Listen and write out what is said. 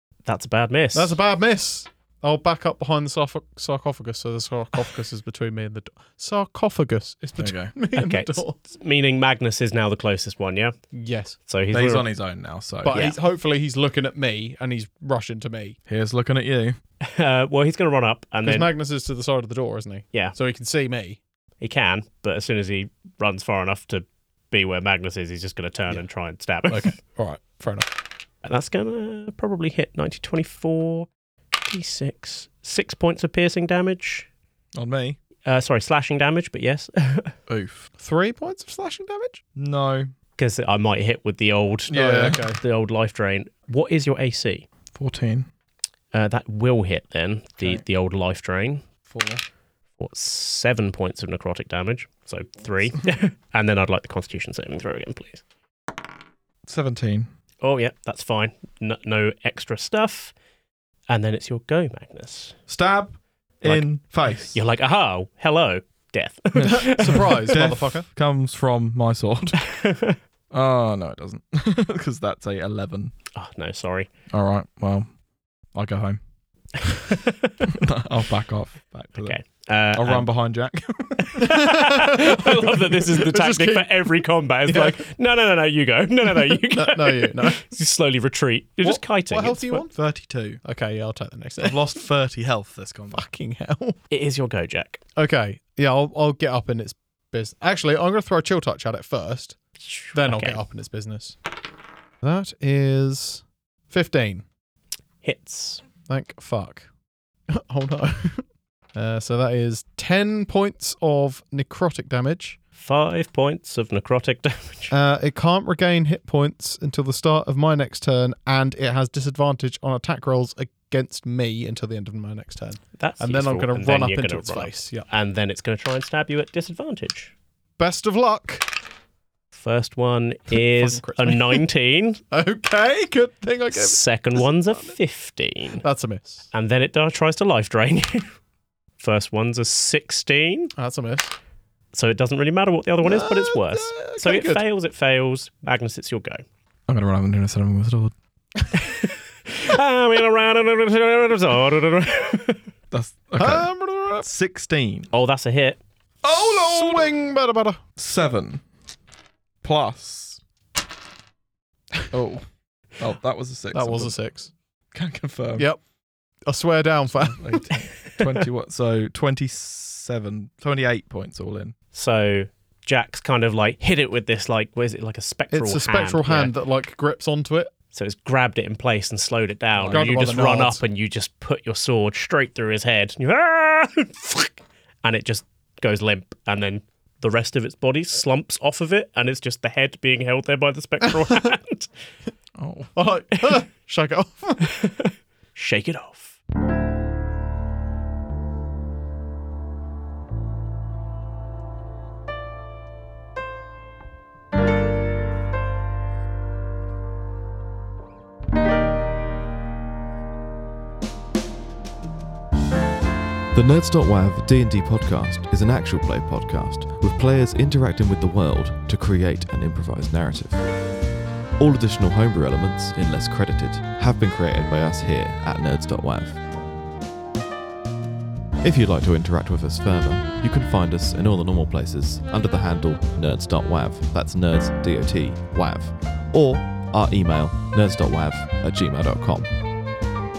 That's a bad miss. That's a bad miss. I'll back up behind the sarco- sarcophagus so the sarcophagus is between me and the door. Sarcophagus is There you between go. me and Okay, the door. Meaning Magnus is now the closest one, yeah? Yes. So he's, But he's literally- on his own now, so But Yeah. he's, hopefully he's looking at me and he's rushing to me. here's looking at you. uh, well, he's going to run up and Because then Magnus is to the side of the door, isn't he? Yeah. So he can see me. he can, but as soon as he runs far enough to be where Magnus is, he's just going to turn Yeah. and try and stab him. Okay. All right. Fair enough. And that's going to probably hit 90, 24, 26, six points of piercing damage. On me. Uh, sorry, slashing damage, but yes. Oof. Three points of slashing damage? No. because I might hit with the old Yeah. Oh, okay. the old life drain. What is your AC? 14. Uh, that will hit then the Okay. the old life drain. Four. for seven points of necrotic damage, so three. and then I'd like the Constitution saving throw again, please. 17. Oh yeah, that's fine. No, no extra stuff. And then it's your go, Magnus. Stab Like- in face. You're like, aha, hello, death. Surprise, Death motherfucker. comes from my sword. oh, no, it doesn't. Because that's a 11. oh no, sorry. All right, well, I'll go home. I'll back off. Back to the- okay. Uh, I'll run and- behind Jack. I love that this is the Just tactic keep- for every combat. It's Yeah. like, no, no, no, no, you go. No, no, no, you go. No, no, you. No. You slowly retreat. You're just kiting. What health It's do you fine. want? 32. Okay, yeah, I'll take the next. I've lost 30 health this combat. Fucking hell. It is your go, Jack. Okay, yeah, I'll, I'll get up in its business. Actually, I'm going to throw a chill touch at it first, then Okay. I'll get up in its business. That is 15. Hits. Thank fuck. oh no. Uh, so that is 10 points of necrotic damage. Five points of necrotic damage. Uh, it can't regain hit points until the start of my next turn, and it has disadvantage on attack rolls against me until the end of my next turn. That's and then I'm useful, going and to run then up you're into gonna its run up. face. Yeah. And then it's going to try and stab you at disadvantage. Best of luck. First one is Fucking a crits me. 19. Okay, good thing I gave. Second one's a 15. That's a miss. And then it uh, tries to life drain you. First one's a 16. That's a miss. So it doesn't really matter what the other one is, but it's Uh, worse. uh, okay, so it good. fails, it fails. Magnus, it's your go. I'm going to run up and do a seven with a sword. I'm in a round and- That's okay. Um, 16. oh, that's a hit. Oh no! Swing, better, better. 7 plus. Oh. Oh, that was a 6. That was a six. Can confirm. Yep. I swear down, fam. 18, 20 what? So 27, 28 points all in. So Jack's kind of like hit it with this, like, what is it, like a spectral It's a spectral yeah. hand, that like grips onto it. So it's grabbed it in place and slowed it down. and Grabbed you it by just the run nods. up and you just put your sword straight through his head. And, you, "Ah!" and it just goes limp. And then the rest of its body slumps off of it. And it's just the head being held there by the spectral hand. Oh. I like shake it off. Shake it off. The Nerds.wav D&D podcast is an actual play podcast with players interacting with the world to create an improvised narrative. All additional homebrew elements, unless credited, have been created by us here at Nerds.wav. If you'd like to interact with us further, you can find us in all the normal places under the handle nerds.wav, that's nerds, D-O-T, wav, or our email nerds.wav at gmail.com.